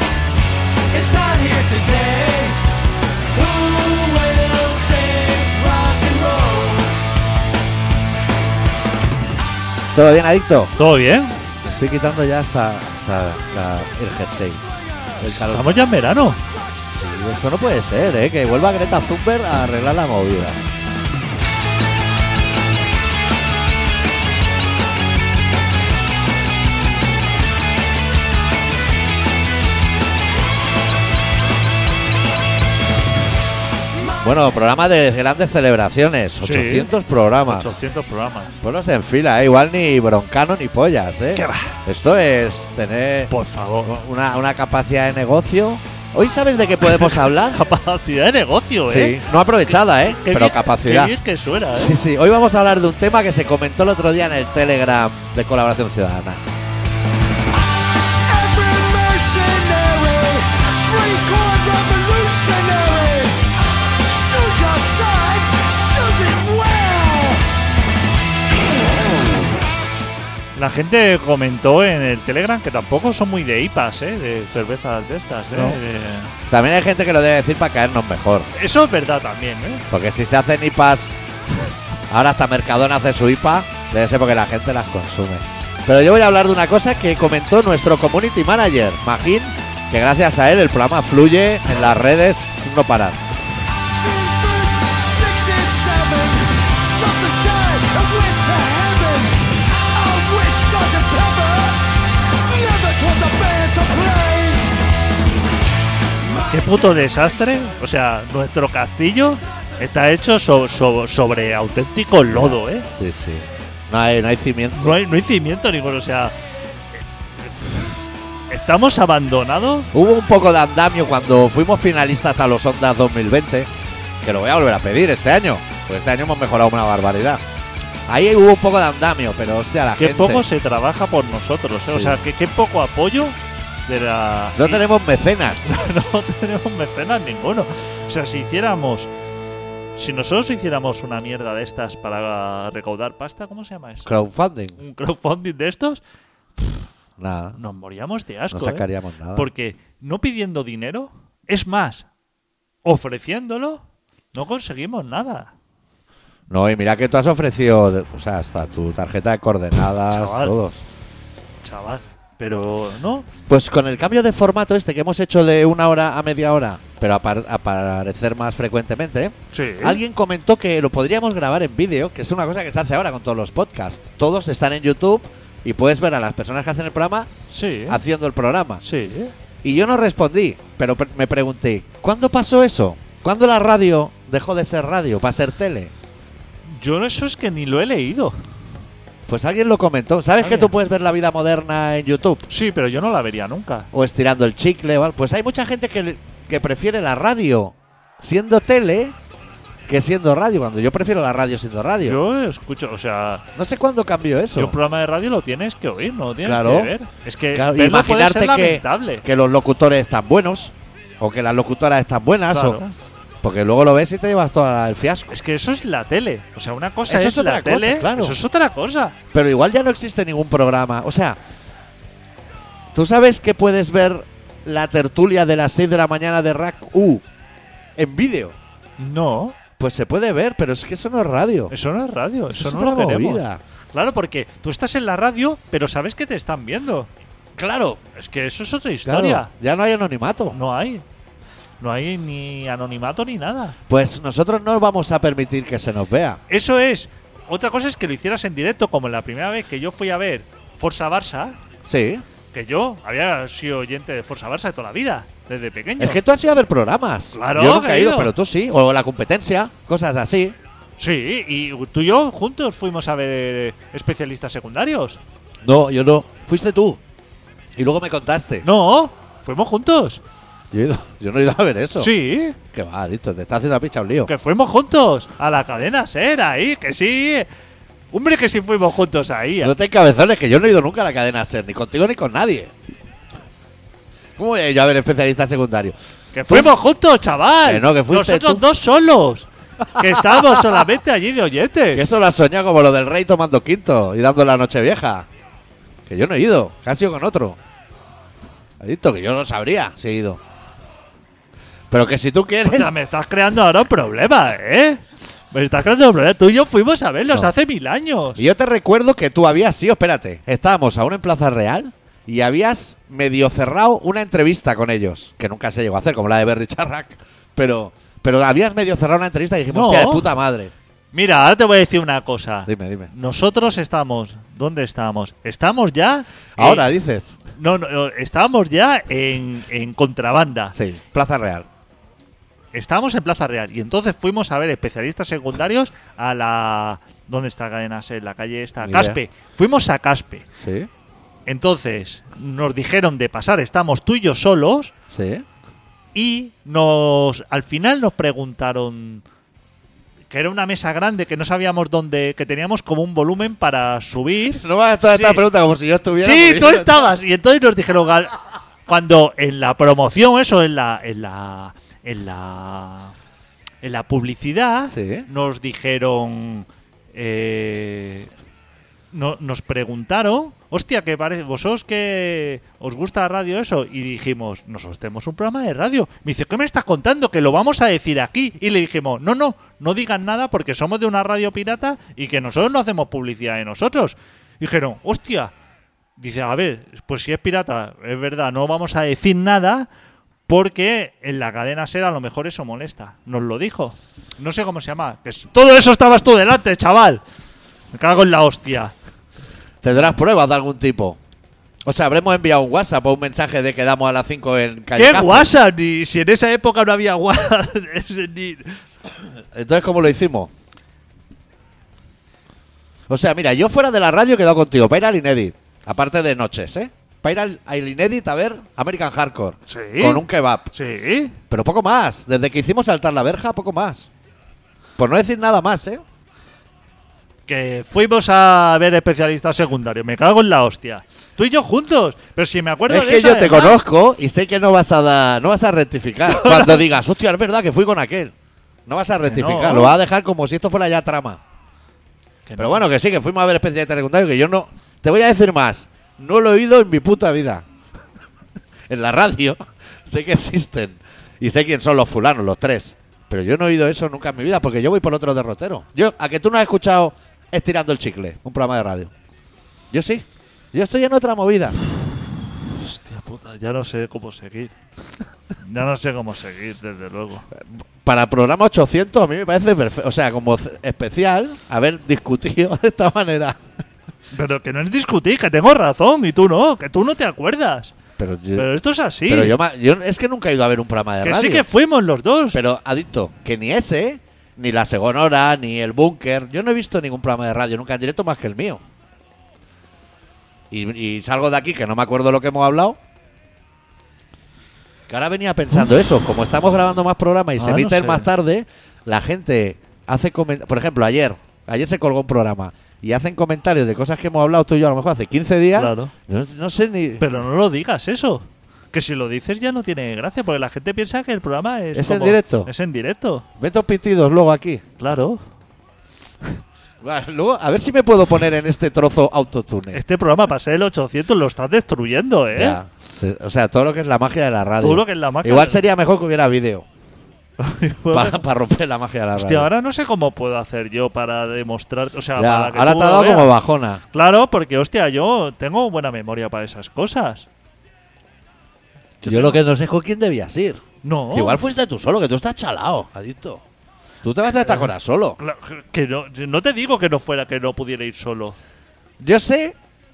not here today. Who will save rock and roll? ¿Todo bien, adicto? ¿Todo bien? Estoy quitando ya hasta, hasta la- el jersey. El calor. Estamos ya en verano. Sí, Esto no puede ser, ¿eh? Que vuelva Greta Thunberg a arreglar la movida. Bueno, programa de grandes celebraciones. Sí. 800 programas. 800 programas. Ponos en fila, ¿eh? Igual ni broncano ni pollas, ¿eh? ¿Qué va? Esto es tener Por favor. una, una capacidad de negocio. ¿Hoy sabes de qué podemos hablar? Capacidad de negocio, Sí, ¿eh? no aprovechada, ¿eh? Qué Pero bien- capacidad. Qué bien que suena, ¿eh? Sí, sí. Hoy vamos a hablar de un tema que se comentó el otro día en el Telegram de Colaboración Ciudadana. Every mercenary, free-core revolutionaries. Choose your side, choose it well. La gente comentó en el Telegram que tampoco son muy de IPAs, ¿eh? De cervezas de estas, ¿eh? No. De- También hay gente que lo debe decir para caernos mejor. Eso es verdad también, ¿eh? Porque si se hacen IPAs, ahora hasta Mercadona hace su IPA, debe ser porque la gente las consume. Pero yo voy a hablar de una cosa que comentó nuestro community manager, Magín, que gracias a él el programa fluye en las redes sin no parar. June 1st, 67. Something died and went to heaven. I wish I could ever never told the band to play. Qué puto desastre. O sea, nuestro castillo está hecho so- so- sobre auténtico lodo, ¿eh? Sí, sí. No hay, no hay cimiento. No hay, no hay cimiento ninguno, o sea. eh, Estamos abandonados. Hubo un poco de andamio cuando fuimos finalistas a los Ondas 2020, que lo voy a volver a pedir este año, porque este año hemos mejorado una barbaridad. Ahí hubo un poco de andamio, pero hostia, la Qué gente. poco se trabaja por nosotros, ¿eh? O Sí. sea, que qué poco apoyo de la. No tenemos mecenas. no tenemos mecenas ninguno. O sea, si hiciéramos. Si nosotros hiciéramos una mierda de estas para recaudar pasta, ¿cómo se llama eso? Crowdfunding. Un crowdfunding de estos, Nada. nos moríamos de asco. No ¿eh? sacaríamos nada. Porque no pidiendo dinero, es más, ofreciéndolo, no conseguimos nada. No, y mira que tú has ofrecido, o sea, hasta tu tarjeta de coordenadas, Chaval. todos. Chaval. Pero no, Pues con el cambio de formato este que hemos hecho de una hora a media hora, pero apar- aparecer más frecuentemente, ¿eh? Sí. Alguien comentó que lo podríamos grabar en vídeo, que es una cosa que se hace ahora con todos los podcasts. Todos están en YouTube y puedes ver a las personas que hacen el programa Sí. haciendo el programa. Sí. Y yo no respondí, pero pre- me pregunté, ¿cuándo pasó eso? ¿Cuándo la radio dejó de ser radio para ser tele? Yo no- eso es que ni lo he leído. Pues alguien lo comentó. ¿Sabes que Alguien. tú puedes ver la vida moderna en YouTube? Sí, pero yo no la vería nunca. O estirando el chicle, ¿vale? Pues hay mucha gente que, le- que prefiere la radio siendo tele que siendo radio, cuando yo prefiero la radio siendo radio. Yo escucho, o sea, no sé cuándo cambió eso. Y un programa de radio lo tienes que oír, no lo tienes Claro. que ver. Es que Claro, verlo imaginarte puede ser que- lamentable. que los locutores están buenos o que las locutoras están buenas Claro. o- porque luego lo ves y te llevas todo el fiasco Es que eso es la tele. O sea, una cosa Eso es, es otra la cosa, tele, claro. eso es otra cosa. pero igual ya no existe ningún programa o sea tú sabes que puedes ver la tertulia de las 6 de la mañana de Rack U en vídeo No, pues se puede ver pero es que eso no es radio eso no es radio, eso, es no otra lo queremos. movida. Claro, porque tú estás en la radio, pero sabes que te están viendo. claro Es que eso es otra claro, historia. ya no hay anonimato No hay. No hay ni anonimato ni nada. pues nosotros no vamos a permitir que se nos vea Eso es. Otra cosa es que lo hicieras en directo, como la primera vez que yo fui a ver Forza Barça, sí que yo había sido oyente de Forza Barça de toda la vida, desde pequeño. es que tú has ido a ver programas Claro, yo nunca he ido querido. pero tú sí o la competencia cosas así Sí, y tú y yo juntos fuimos a ver especialistas secundarios. No, yo no. Fuiste tú. Y luego me contaste. No, fuimos juntos. Yo, he ido- yo no he ido a ver eso. Sí, Que va, adicto, te está haciendo la picha un lío. que fuimos juntos a la cadena SER ahí, que sí. Hombre, que sí fuimos juntos ahí. eh. No te encabezones, que yo no he ido nunca a la cadena SER, ni contigo ni con nadie. ¿Cómo voy a ir yo a ver especialista secundario? ¡Que fuimos juntos, chaval! Que no, que fuiste Nosotros tú. dos solos. Que estábamos solamente allí de oyentes. Que eso lo has soñado como lo del rey tomando quinto y dando la noche vieja. Que yo no he ido, que has ido con otro. Adicto, que yo no sabría si he ido. Pero que si tú quieres. Puta, me estás creando ahora un problema, ¿eh? Me estás creando un problema. Tú y yo fuimos a verlos No. hace mil años. Y yo te recuerdo que tú habías sido, espérate, estábamos aún en Plaza Real y habías medio cerrado una entrevista con ellos, que nunca se llegó a hacer, como la de Berry Charrac, pero, pero habías medio cerrado una entrevista y dijimos, No. Ah. "Hostia, de puta madre. Mira, ahora te voy a decir una cosa. Dime, dime. Nosotros estamos. ¿Dónde estamos? Estamos ya. Ahora en- dices, no, no, no, estamos ya en, en contrabanda. sí, Plaza Real. Estábamos en Plaza Real y entonces fuimos a ver especialistas secundarios a la. ¿Dónde está Cadena Ser? La calle esta. Ni idea. Caspe. Fuimos a Caspe. Sí, Entonces nos dijeron de pasar, estamos tú y yo solos. sí. Y nos al final nos preguntaron que era una mesa grande que no sabíamos dónde, que teníamos como un volumen para subir. No vas a hacer esta Sí. pregunta como si yo estuviera. Sí, porque tú yo no estabas. Y entonces nos dijeron "Gal- cuando en la promoción, eso, en la, en la, en la, en la publicidad, Sí. nos dijeron, eh, no- nos preguntaron, hostia, que parece, vosotros que os gusta la radio eso, y dijimos, nosotros tenemos un programa de radio. Me dice, ¿qué me estás contando? Que lo vamos a decir aquí. Y le dijimos, no, no, no digan nada porque somos de una radio pirata y que nosotros no hacemos publicidad de nosotros. Dijeron, hostia, dice, a ver, pues si es pirata, es verdad, no vamos a decir nada porque en la cadena SER a lo mejor eso molesta. Nos lo dijo. No sé cómo se llama. que es- todo eso estabas tú delante, chaval. Me cago en la hostia. Tendrás pruebas de algún tipo. O sea, habremos enviado un WhatsApp o un mensaje de que damos a las 5 en calle. ¿Qué Caspe. WhatsApp? Ni, si en esa época no había WhatsApp. ese ni- Entonces, ¿cómo lo hicimos? O sea, mira, yo fuera de la radio he quedado contigo para ir al Inedit. Aparte de noches, ¿eh? Para ir al, al Inedit a ver American Hardcore. Sí. Con un kebab. Sí. Pero poco más. Desde que hicimos saltar la verja, poco más. Por no decir nada más, ¿eh? Que fuimos a ver especialistas secundarios. Me cago en la hostia. Tú y yo juntos. Pero si me acuerdo Es de que eso, yo te además. conozco y sé que no vas a dar, no vas a rectificar. Cuando digas, hostia, es verdad que fui con aquel. No vas a rectificar, no. lo vas a dejar como si esto fuera ya trama. Que no. Pero bueno, que sí, que fuimos a ver especialistas secundarios que yo no. Te voy a decir más. No lo he oído en mi puta vida. en la radio. sé que existen. Y sé quién son los fulanos, los tres. Pero yo no he oído eso nunca en mi vida porque yo voy por otro derrotero. Yo, a que tú no has escuchado Estirando el Chicle, un programa de radio. Yo sí. Yo estoy en otra movida. Hostia puta, ya no sé cómo seguir. ya no sé cómo seguir, desde luego. Para programa 800 a mí me parece perfecto. O sea, como c- especial haber discutido de esta manera. Pero que no es discutir, que tengo razón y tú no, que tú no te acuerdas. Pero yo, Pero esto es así. pero yo, ma- yo es que nunca he ido a ver un programa de que radio. sí que fuimos los dos. Pero, adicto, que ni ese, ni la Segonora, ni el Búnker. Yo no he visto ningún programa de radio nunca en directo más que el mío. Y, y salgo de aquí, que no me acuerdo lo que hemos hablado. Que ahora venía pensando eso. Como estamos grabando más programas y se Ah, no emiten sé. más tarde, la gente hace comentarios. Por ejemplo, ayer. Ayer se colgó un programa. Y hacen comentarios de cosas que hemos hablado tú y yo a lo mejor hace 15 días. Claro. No, no sé ni. Pero no lo digas eso. Que si lo dices ya no tiene gracia, porque la gente piensa que el programa es. Es en como- directo. Es en directo, Meto pitidos luego aquí. claro. Vale, Luego, a ver si me puedo poner en este trozo autotune. Este programa para ser el 800 lo estás destruyendo, ¿eh? Ya. Se- O sea, todo lo que es la magia de la radio. Todo lo que es la magia Igual de- sería mejor que hubiera vídeo Bueno, para, para romper la magia de la radio. Pues, Hostia, ahora no sé cómo puedo hacer yo para demostrar. O sea, Ya, para que ahora tú te ha lo dado veas. como bajona. Claro, porque hostia, yo tengo buena memoria para esas cosas. Yo, lo que no sé es con quién debías ir. No. Que Igual fuiste tú solo, que tú estás chalado, adicto. Tú te vas a esta hora solo. Claro, Que no, no te digo que no fuera, que no pudiera ir solo. Yo sé